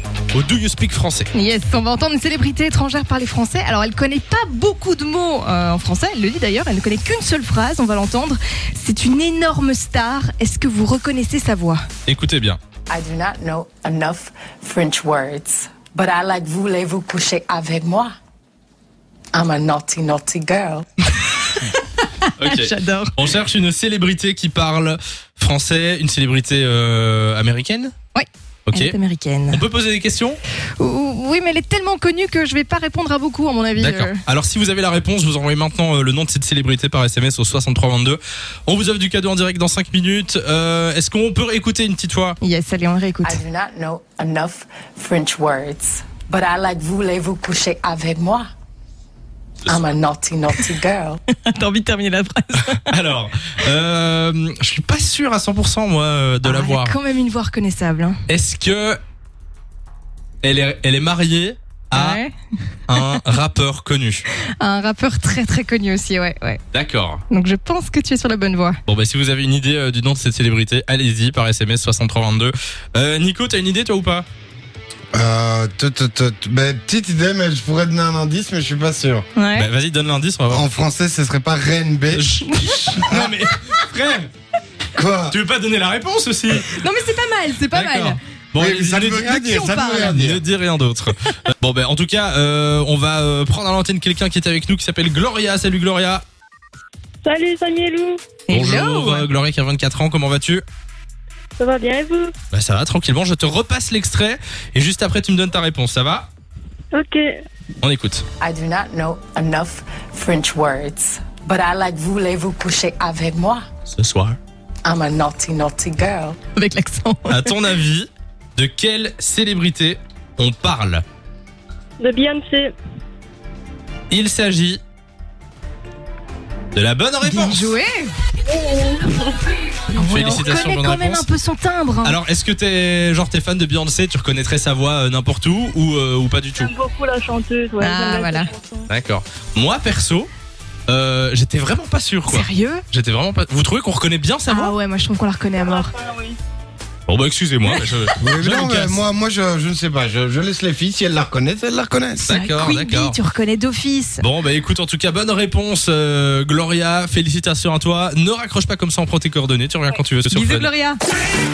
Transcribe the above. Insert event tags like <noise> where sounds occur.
au Do You Speak français. Yes, on va entendre une célébrité étrangère parler français. Alors, elle connaît pas beaucoup de mots euh, en français. Elle le dit d'ailleurs. Elle ne connaît qu'une seule phrase. On va l'entendre. C'est une énorme star. Est-ce que vous reconnaissez sa voix Écoutez <laughs> bien. I do not know enough French words, but I like voulez-vous coucher avec moi? I'm a naughty, naughty girl. Ok. J'adore. On cherche une célébrité qui parle français, une célébrité euh, américaine Oui. Ok. Elle est américaine. On peut poser des questions Ouh, Oui, mais elle est tellement connue que je vais pas répondre à beaucoup, à mon avis. D'accord. Euh, Alors si vous avez la réponse, vous envoyez maintenant euh, le nom de cette célébrité par SMS au 6322. On vous offre du cadeau en direct dans 5 minutes. Euh, Est-ce qu'on peut écouter une petite <laughs> fois Yes, allez, on réécoute. I do not know enough French words, but I like voulez-vous coucher avec moi? I'm a naughty, naughty girl. T'as envie de terminer la phrase Alors, euh, je suis pas sûr à 100% moi euh, Ah, de la voir. quand même une voix reconnaissable. hein. Est-ce que elle est, elle est mariée à Ouais. un rappeur connu Un rappeur très très connu aussi, ouais, ouais. D'accord. Donc je pense que tu es sur la bonne voie. Bon bah si vous avez une idée euh, du nom de cette célébrité, allez-y par SMS 6322. Euh, Nico, t'as une idée toi ou pas Euh, tout, tout, tout. Ben, petite idée, mais je pourrais donner un indice, mais je suis pas sûr. Ouais. Bah vas-y donne l'indice, on va voir. En français, ce serait pas Reine B. Chut, chut. <laughs> non mais frère, Quoi tu veux pas donner la réponse aussi Non mais c'est pas mal, c'est pas D'accord. mal. Bon, Oui, mais ça ne ne veut dis- rien à qui dire, on ça ne parle veut rien ne dire. dis rien d'autre. bon ben en tout cas, euh, on va euh, prendre à l'antenne quelqu'un qui est avec nous qui s'appelle Gloria. Salut Gloria. Salut Samy et Lou, Bonjour euh, Gloria qui a 24 ans, comment vas-tu ça va bien et vous Bah ça va tranquillement, je te repasse l'extrait et juste après tu me donnes ta réponse, ça va Ok, On écoute. I do not know enough French words, but I like voulez-vous coucher avec moi? Ce soir. I'm a naughty, naughty girl. Avec l'accent. À ton avis, de quelle célébrité on parle de Beyoncé. Il s'agit de la bonne Bien réponse. joué Ah ouais, Félicitations, On reconnaît bonne quand même réponse. un peu son timbre. hein. Alors, est-ce que t'es genre t'es fan de Beyoncé, tu reconnaîtrais sa voix euh, n'importe où ou, euh, ou pas du tout J'aime beaucoup la chanteuse, ouais. Ah, j'aime bien voilà. cette chanson. D'accord. Moi perso, euh, j'étais vraiment pas sûr quoi. Sérieux J'étais vraiment pas. Vous trouvez qu'on reconnaît bien sa voix Ah ouais, moi je trouve qu'on la reconnaît à mort. Ah, oui. Bon bah excusez-moi. <laughs> mais je- Oui, je non, me mais casse. moi, moi je, je ne sais pas. Je, je laisse les filles. Si elles la reconnaissent, elles la reconnaissent. D'accord, Queen Bee, d'accord. Tu reconnais d'office. Bon bah écoute en tout cas bonne réponse euh, Gloria, félicitations à toi. Ne raccroche pas comme ça, on prend tes coordonnées, tu reviens quand tu veux sur Bisous Fun. Gloria.